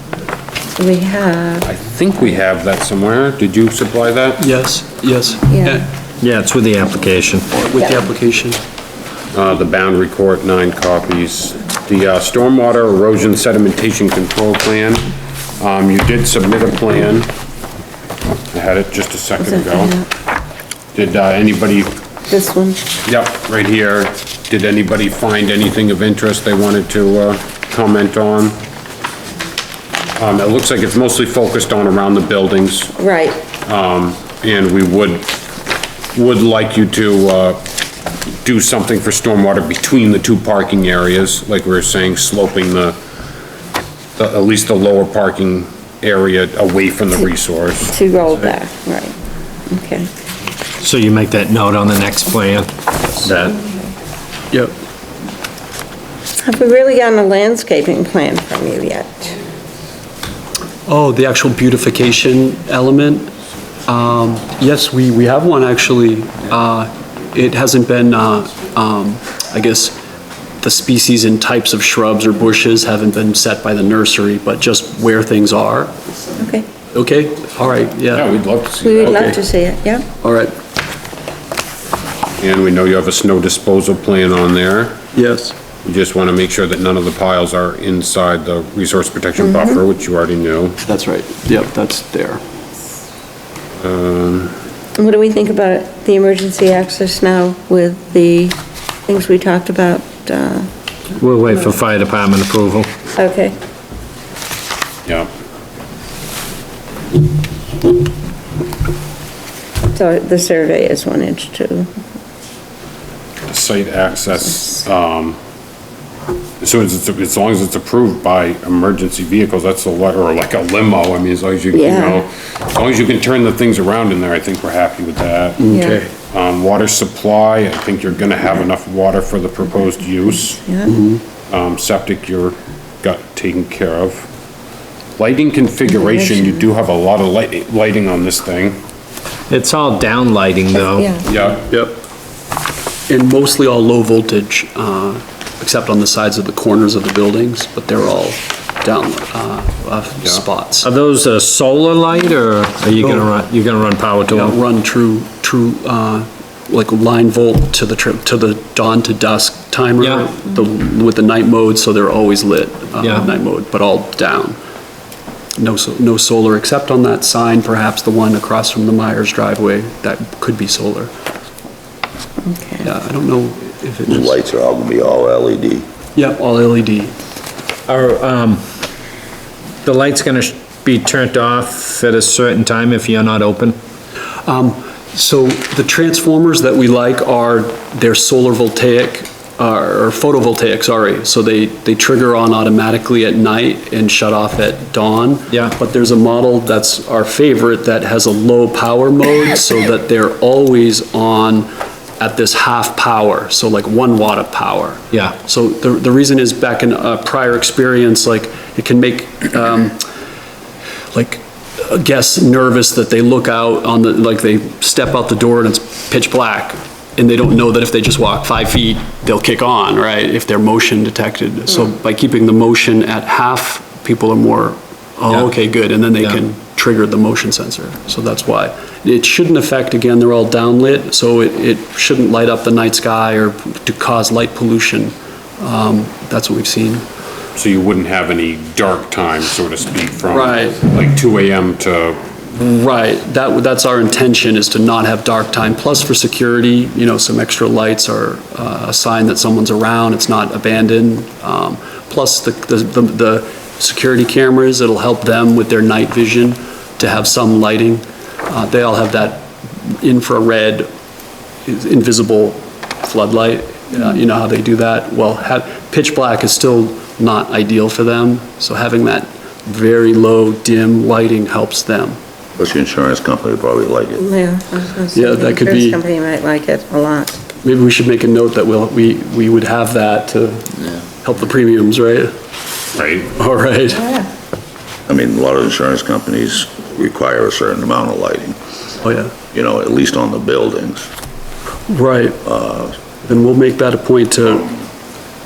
We have, I think we have that somewhere. Did you supply that? Yes, yes. Yeah. Yeah, it's with the application. With the Yeah. application. Uh, the boundary court, nine copies. The, uh, stormwater erosion sedimentation control plan, um, you did submit a plan. I had it just a is second it ago. that? Did, uh, anybody this one? Yep, right here. Did anybody find anything of interest they wanted to uh, comment on? Um, It looks like it's mostly focused on around the buildings, Right, and we would, would like you to uh, do something for stormwater between the two parking areas, like we were saying, sloping the, the- at least the lower parking area away from the resource. to roll back, right, okay. So you make that note on the next plan, that, Yep. Have we really gotten a landscaping plan from you yet? Oh, the actual beautification element? Um, Yes, we, we have one, actually. Uh, It hasn't been, uh, um, I guess, the species and types of shrubs or bushes haven't been set by the nursery, but just where things are. Okay, Okay, all right, Yeah, yeah, we'd love to see we that. would love Okay. to see it, yeah? all right, And we know you have a snow disposal plan on there. yes. We just want to make sure that none of the piles are inside the resource protection Mm-hmm. buffer, which you already knew. That's right, yep, that's there. And what do we think about the emergency access now with the things we talked about? uh, we'll wait for fire department approval. Okay, Yeah. so the survey is one inch too. Site access, um, as soon as it's, as long as it's approved by emergency vehicles, that's a, le- or like a limo, I mean, as long as you, you Yeah. know, as long as you can turn the things around in there, I think we're happy with that. Yeah. Okay. Um, water supply, I think you're gonna have enough water for the proposed use. Yeah, Um, septic, you're got taken care of. Lighting configuration, you do have a lot of light, lighting on this thing. It's all down lighting though. yeah, Yeah. Yep. And mostly all low voltage, uh, except on the sides of the corners of the buildings, but they're all down uh, uh, spots. Are those a solar light or are you gonna run, you're gonna run power to Yeah, them? Run true, true, uh, like line volt to the, tri- to the dawn to dusk timer Yeah. the- with the night mode, so they're always lit, uh, Yeah. night mode, but all down. No, so- no solar, except on that sign, perhaps the one across from the Myers driveway, that could be solar. okay. Yeah, I don't know if it The is. lights are all gonna be all E LED. Yeah, all E LED. Are, um, the light's gonna sh- be turned off at a certain time if you're not open? Um, So the transformers that we like are, they're solar voltaic, uh, or photovoltaic, sorry. So they, they trigger on automatically at night and shut off at dawn. Yeah. But there's a model that's our favorite that has a low power mode so that they're always on at this half power, so like one watt of power. Yeah. So the, the reason is back in a prior experience, like it can make, um, like uh, guests nervous that they look out on the, like they step out the door and it's pitch black and they don't know that if they just walk five feet, they'll kick on, right? If they're motion detected. So Mm. by keeping the motion at half, people are more, Yeah. oh, okay, good. And then they Yeah. can trigger the motion sensor. So that's why. It shouldn't affect, again, they're all downlit, so it, it shouldn't light up the night sky or to cause light pollution. Um, that's what we've seen. So you wouldn't have any dark time, so to speak, from Right. like two AM to, Right, that, that's our intention, is to not have dark time, plus for security, you know, some extra lights are uh, a sign that someone's around, it's not abandoned, Um, plus the, the, the- the security cameras, it'll help them with their night vision to have some lighting. Uh, They all have that infrared invisible floodlight, uh, you know how they do that? Well, ha- pitch black is still not ideal for them, so having that very low dim lighting helps them. But the insurance company would probably like it. Yeah, I was gonna say, Yeah, that could be- The insurance company might like it a lot. Maybe we should make a note that we'll, we, we would have that to help the premiums, right? right? All right, I mean, a lot of insurance companies require a certain amount of lighting, oh yeah, you know, at least on the buildings. uh, right. Then we'll make that a point to